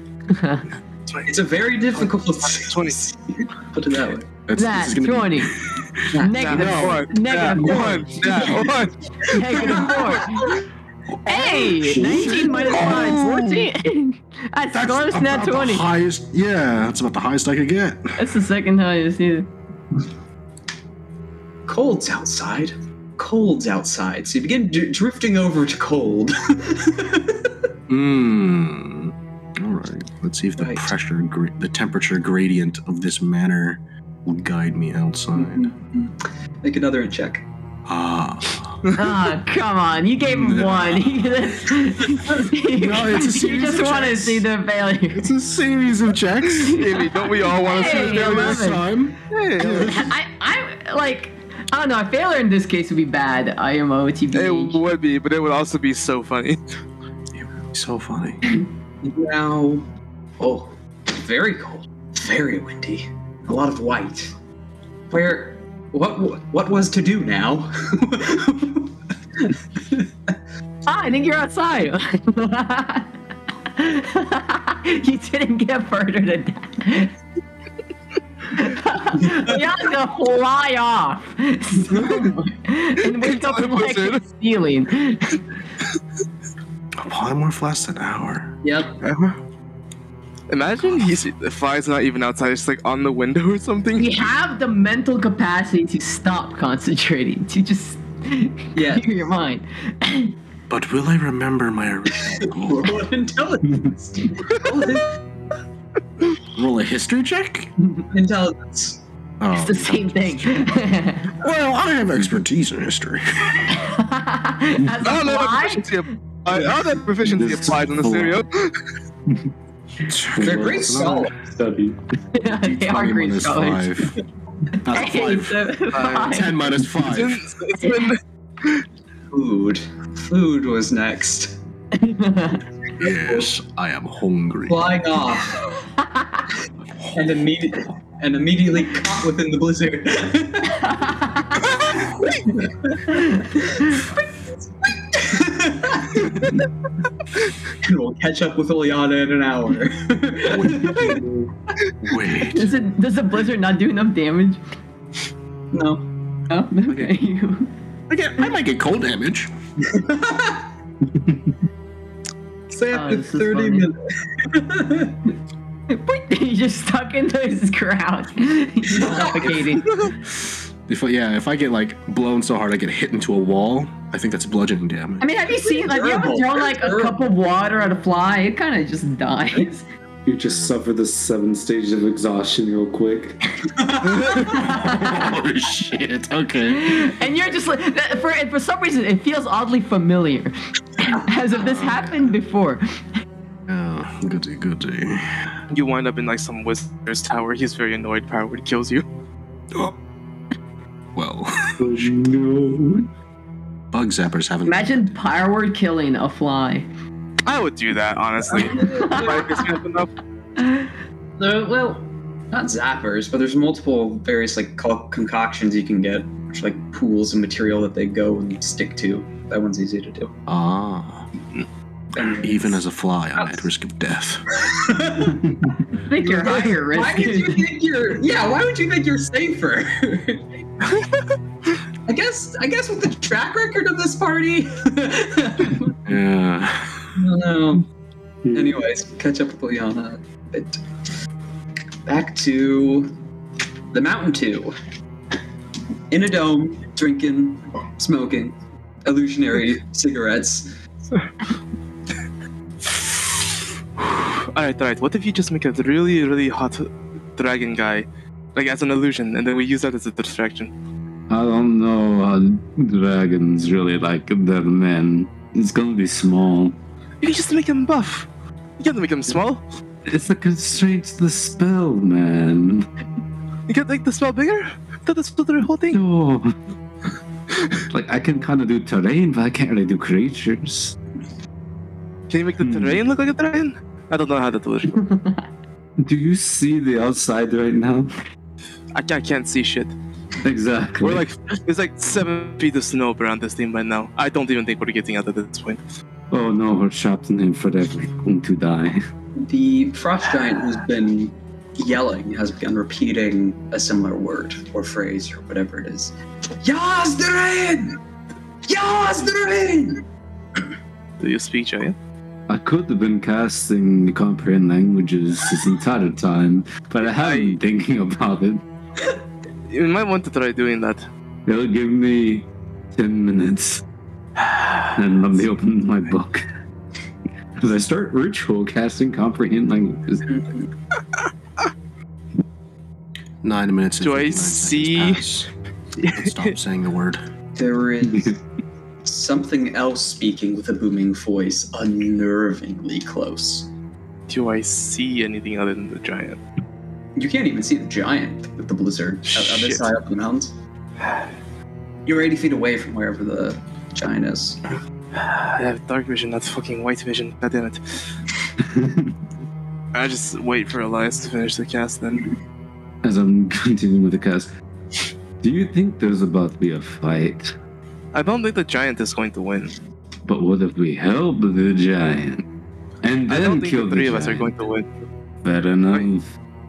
Okay. single. It's a very difficult. Twenty. Put it that way. That's, that this is gonna be- 20. Negative That four. one, that Negative four. one, that one. Negative four. Hey, 19 minus 5, 14. That's, Oh. That's close, not about the 20. highest. Yeah, that's about the highest I could get. That's the second highest, yeah. Cold's outside. Cold's outside. So you begin d- drifting over to cold. Hmm. All right. Let's see if the Right. pressure, gra- the temperature gradient of this manor will guide me outside. Mm-hmm. Make another check. Ah. Oh, come on. You gave him No. one. You just- you series just of want to checks. see the failure. It's a series of checks. Amy, don't we all want to see Hey, the I failure? love it. time. Hey, I, I, like, I don't know. A failure in this case would be bad. IMO it TBH. would be, but it would also be so funny. So funny. Now, oh, very cold, very windy, a lot of white. Where, what, what was to do now? Ah, I think you're outside. you didn't get further than that. you have to fly off. somewhere and wake up like Listen. it's stealing. A polymorph lasts an hour. yep. Imagine he's the fly's not even outside; it's like on the window or something. We have the mental capacity to stop concentrating, to just Yeah. clear your mind. But will I remember my original goal? Roll intelligence. Roll Roll a history check? intelligence. Oh. It's the same thing. Well, I have expertise in history. As I a don't have fly, proficiency. app- I don't have proficiency This applied in the fly. stereo. They're great That's another scholars. Study. they are 20 green minus scholars. five. That's Hey, five. the- Five. five. Ten minus It's five. been, it's been Food. Food was next. Yes, I am hungry. Flying off and, immediate, and immediately caught within the blizzard. and we'll catch up with Ilyana in an hour. Wait. does it does the blizzard not do enough damage? no. Oh, okay. You- I, get, I might get cold damage. Say Oh, after this is 30 funny. minutes. He's just stuck into his crowd. He's suffocating. If I- yeah, if I get like blown so hard I get hit into a wall, I think that's bludgeoning damage. I mean, have you seen like you ever Durable. thrown like a cup of water at a fly? It kind of just dies. You just suffer the seven stages of exhaustion real quick. oh shit! Okay. and you're just like that- for and for some reason it feels oddly familiar, as if this happened before. Oh, goody goody. You wind up in like some wizard's tower. He's very annoyed. Powerwood kills you. Oh. Well, Oh, no. bug zappers haven't. Imagine Pyreward killing a fly. I would do that honestly. Like, it's kind of enough. Though, well, not zappers, but there's multiple various like co- concoctions you can get, which are, like pools of material that they go and stick to. That one's easy to do. Ah, And even as a fly, I'm at risk of death. I think you're higher risk. Why did you think you're? Yeah, why would you think you're safer? I guess. I guess with the track record of this party. I Yeah. don't know. um, Anyways, catch up with Liana. a bit. Back to the Mountain Two. In a dome, drinking, smoking, illusionary cigarettes. All right, all right. What if you just make a really, really hot dragon guy, like as an illusion, and then we use that as a distraction? I don't know how dragons really like their men. It's gonna be small. You just make him buff. You can't make him small. It's the constraint to the spell, man. You can't make the spell bigger. That is the whole thing. No. Oh. like, I can kind of do terrain, but I can't really do creatures. Can you make the Hmm. terrain look like a dragon? I don't know how that would. work. Do you see the outside right now? I, I can't see shit. Exactly. We're like, there's like seven feet of snow around this thing by now. I don't even think we're getting out at this point. oh no, we're trapped in him forever. Going to die. The frost giant who's been yelling has begun repeating a similar word or phrase or whatever it is. Yazdarin! Yazdarin! Do you speak giant? I could have been casting comprehend languages this entire time, but I haven't been thinking about it. You might want to try doing that. It'll give me ten minutes, and let me open my book. As I start ritual casting comprehend languages. Nine minutes. and Do I 59 seconds see- pass. Stop saying the word. There is something else speaking with a booming voice, unnervingly close. Do I see anything other than the giant? You can't even see the giant with the blizzard o- other Shit. side up the mountains. You're 80 feet away from wherever the giant is. I have dark vision, not fucking white vision. God damn it. I just wait for Elias to finish the cast then. As I'm continuing with the cast, do you think there's about to be a fight? I don't think the giant is going to win. But what if we help the giant and I then don't think kill the three of giant? us are going to win. Fair enough.